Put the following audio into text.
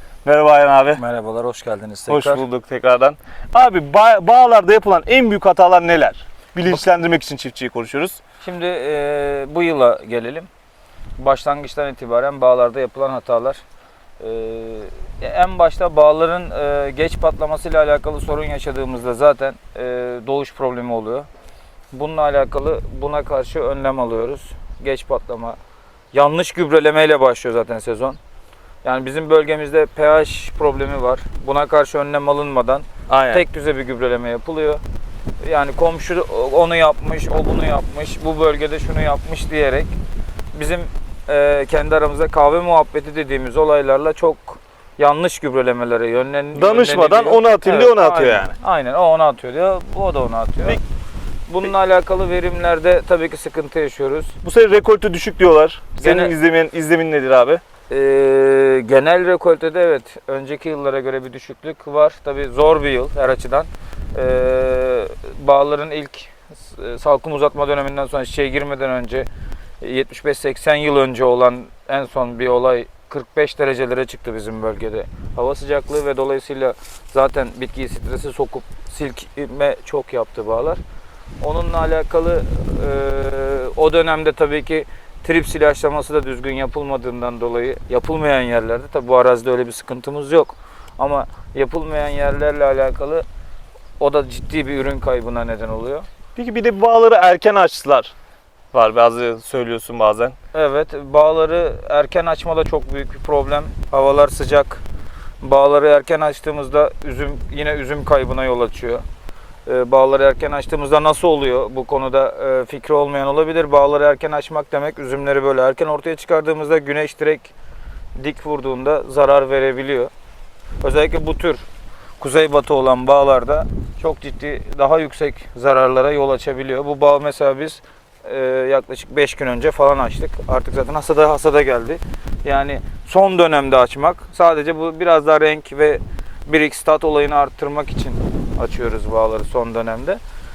Merhaba Ayhan abi. Merhabalar, hoş geldiniz Hoş tekrar. bulduk tekrardan. Abi ba- bağlarda yapılan en büyük hatalar neler? Bilinçlendirmek için çiftçiyi konuşuyoruz. Şimdi e, bu yıla gelelim. Başlangıçtan itibaren bağlarda yapılan hatalar. E, en başta bağların e, geç patlamasıyla alakalı sorun yaşadığımızda zaten e, doğuş problemi oluyor. Bununla alakalı buna karşı önlem alıyoruz. Geç patlama, yanlış gübrelemeyle başlıyor zaten sezon. Yani bizim bölgemizde pH problemi var. Buna karşı önlem alınmadan Aynen. Tek düze bir gübreleme yapılıyor. Yani komşu onu yapmış, o bunu yapmış, bu bölgede şunu yapmış diyerek bizim e, kendi aramızda kahve muhabbeti dediğimiz olaylarla çok yanlış gübrelemelere yönlen Danışmadan onu atayım diyor, onu atıyor aynen. yani. Aynen o onu atıyor diyor, o da onu atıyor. Peki- Bununla alakalı verimlerde tabii ki sıkıntı yaşıyoruz. Bu sene rekolte düşük diyorlar. Senin Gene- izlemin, izlemin nedir abi? Ee, genel rekoltede evet önceki yıllara göre bir düşüklük var. Tabii zor bir yıl her açıdan. Ee, bağların ilk e, salkım uzatma döneminden sonra çiçeğe girmeden önce 75-80 yıl önce olan en son bir olay 45 derecelere çıktı bizim bölgede. Hava sıcaklığı ve dolayısıyla zaten bitkiyi strese sokup silkme çok yaptı bağlar. Onunla alakalı e, o dönemde tabii ki trips ilaçlaması da düzgün yapılmadığından dolayı yapılmayan yerlerde tabi bu arazide öyle bir sıkıntımız yok. Ama yapılmayan yerlerle alakalı o da ciddi bir ürün kaybına neden oluyor. Peki bir de bağları erken açtılar. Var bazı söylüyorsun bazen. Evet bağları erken açma da çok büyük bir problem. Havalar sıcak. Bağları erken açtığımızda üzüm yine üzüm kaybına yol açıyor. Ee, Bağları erken açtığımızda nasıl oluyor? Bu konuda e, fikri olmayan olabilir. Bağları erken açmak demek üzümleri böyle erken ortaya çıkardığımızda güneş direkt dik vurduğunda zarar verebiliyor. Özellikle bu tür kuzeybatı olan bağlarda çok ciddi daha yüksek zararlara yol açabiliyor. Bu bağ mesela biz e, yaklaşık 5 gün önce falan açtık. Artık zaten hasada hasada geldi. Yani son dönemde açmak sadece bu biraz daha renk ve bir stat olayını arttırmak için açıyoruz bağları son dönemde.